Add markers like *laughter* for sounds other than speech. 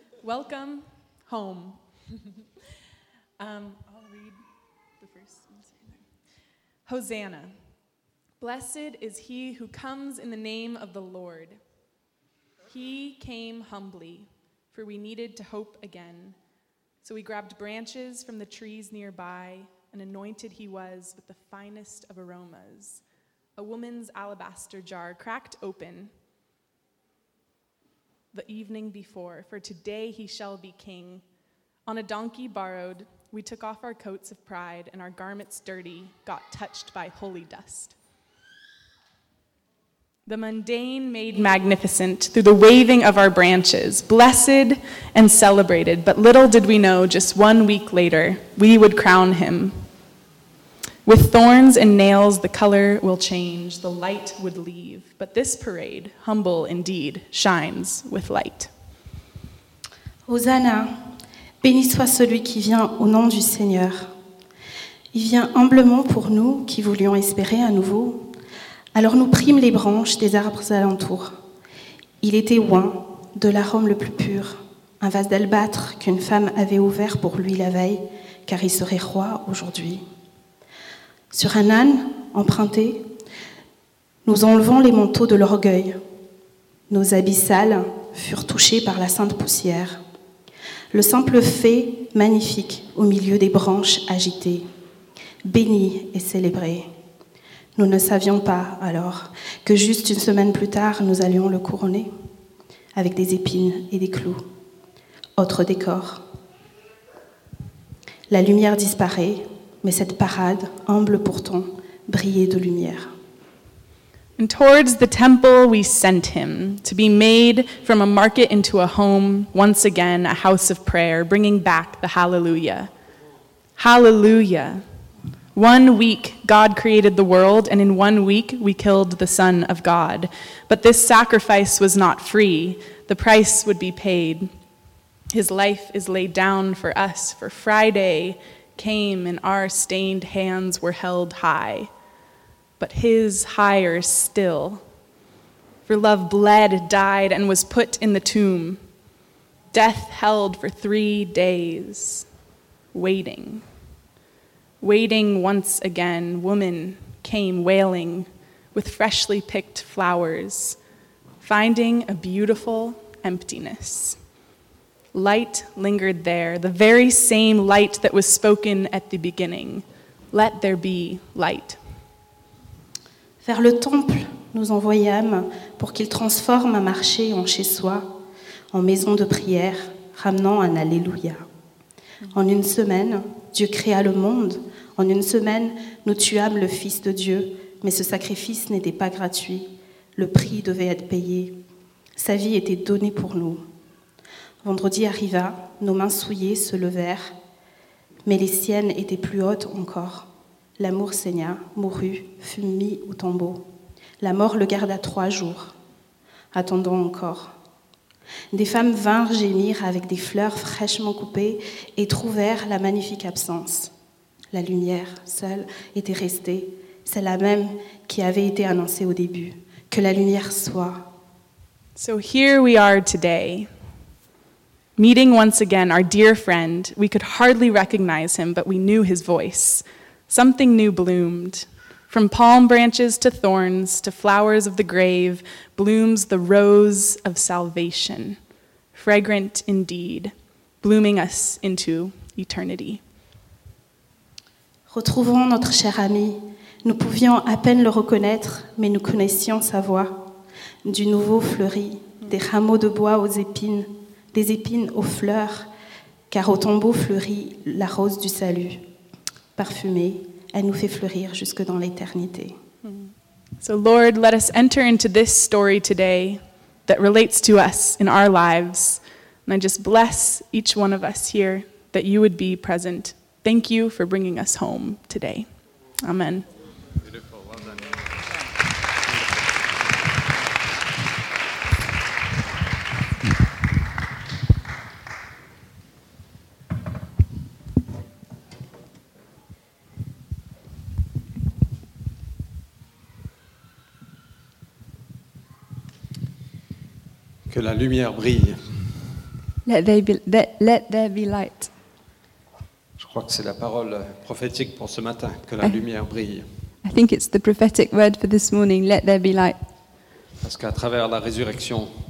Welcome home. *laughs* um, I'll read the first one. Hosanna. Blessed is he who comes in the name of the Lord. He came humbly, for we needed to hope again. So we grabbed branches from the trees nearby, and anointed he was with the finest of aromas. A woman's alabaster jar cracked open the evening before, for today he shall be king. On a donkey borrowed, we took off our coats of pride, and our garments dirty got touched by holy dust. The mundane made magnificent through the waving of our branches, blessed and celebrated, but little did we know just one week later we would crown him. With thorns and nails, the color will change, the light would leave, but this parade, humble indeed, shines with light. Hosanna, béni soit celui qui vient au nom du Seigneur. Il vient humblement pour nous qui voulions espérer à nouveau. Alors nous prîmes les branches des arbres alentours. Il était oint, de l'arôme le plus pur, un vase d'albâtre qu'une femme avait ouvert pour lui la veille, car il serait roi aujourd'hui. Sur un âne emprunté, nous enlevons les manteaux de l'orgueil. Nos habits sales furent touchés par la sainte poussière. Le simple fait magnifique au milieu des branches agitées, béni et célébré. Nous ne savions pas alors que juste une semaine plus tard, nous allions le couronner avec des épines et des clous. Autre décor. La lumière disparaît, mais cette parade, humble pourtant, brillait de lumière. And towards the temple we sent him, to be made from a market into a home, once again a house of prayer, bringing back the hallelujah. Hallelujah. One week God created the world, and in one week we killed the Son of God. But this sacrifice was not free, the price would be paid. His life is laid down for us, for Friday came and our stained hands were held high but his higher still. For love bled, died, and was put in the tomb. Death held for three days, waiting. Waiting once again, woman came wailing with freshly picked flowers, finding a beautiful emptiness. Light lingered there, the very same light that was spoken at the beginning. Let there be light. Vers le temple, nous envoyâmes pour qu'il transforme un marché en chez soi, en maison de prière, ramenant un Alléluia. En une semaine, Dieu créa le monde. En une semaine, nous tuâmes le Fils de Dieu, mais ce sacrifice n'était pas gratuit. Le prix devait être payé. Sa vie était donnée pour nous. Vendredi arriva, nos mains souillées se levèrent, mais les siennes étaient plus hautes encore. L'amour saigna, mourut, fut mis au tombeau. La mort le garda trois jours, attendant encore. Des femmes vinrent gémir avec des fleurs fraîchement coupées et trouvèrent la magnifique absence. La lumière, seule, était restée, celle-là même qui avait été annoncée au début. Que la lumière soit, So here we are today, meeting once again our dear friend. We could hardly recognize him, but we knew his voice. Something new bloomed. From palm branches to thorns to flowers of the grave blooms the rose of salvation, fragrant indeed, blooming us into eternity. Retrouvons notre cher ami. Nous pouvions à peine le reconnaître, mais nous connaissions sa voix. Du nouveau fleuri, des rameaux de bois aux épines, des épines aux fleurs, car au tombeau fleurit la rose du salut. Parfumée, elle nous fait fleurir jusque dans l'éternité. So, Lord, let us enter into this story today that relates to us in our lives. And I just bless each one of us here that you would be present. Thank you for bringing us home today. Amen. Que la lumière brille. Let there be, let, let there be light. Je crois que c'est la parole prophétique pour ce matin. Que la Ah. lumière brille. I think it's the prophetic word for this morning let there be light. Parce qu'à travers la résurrection,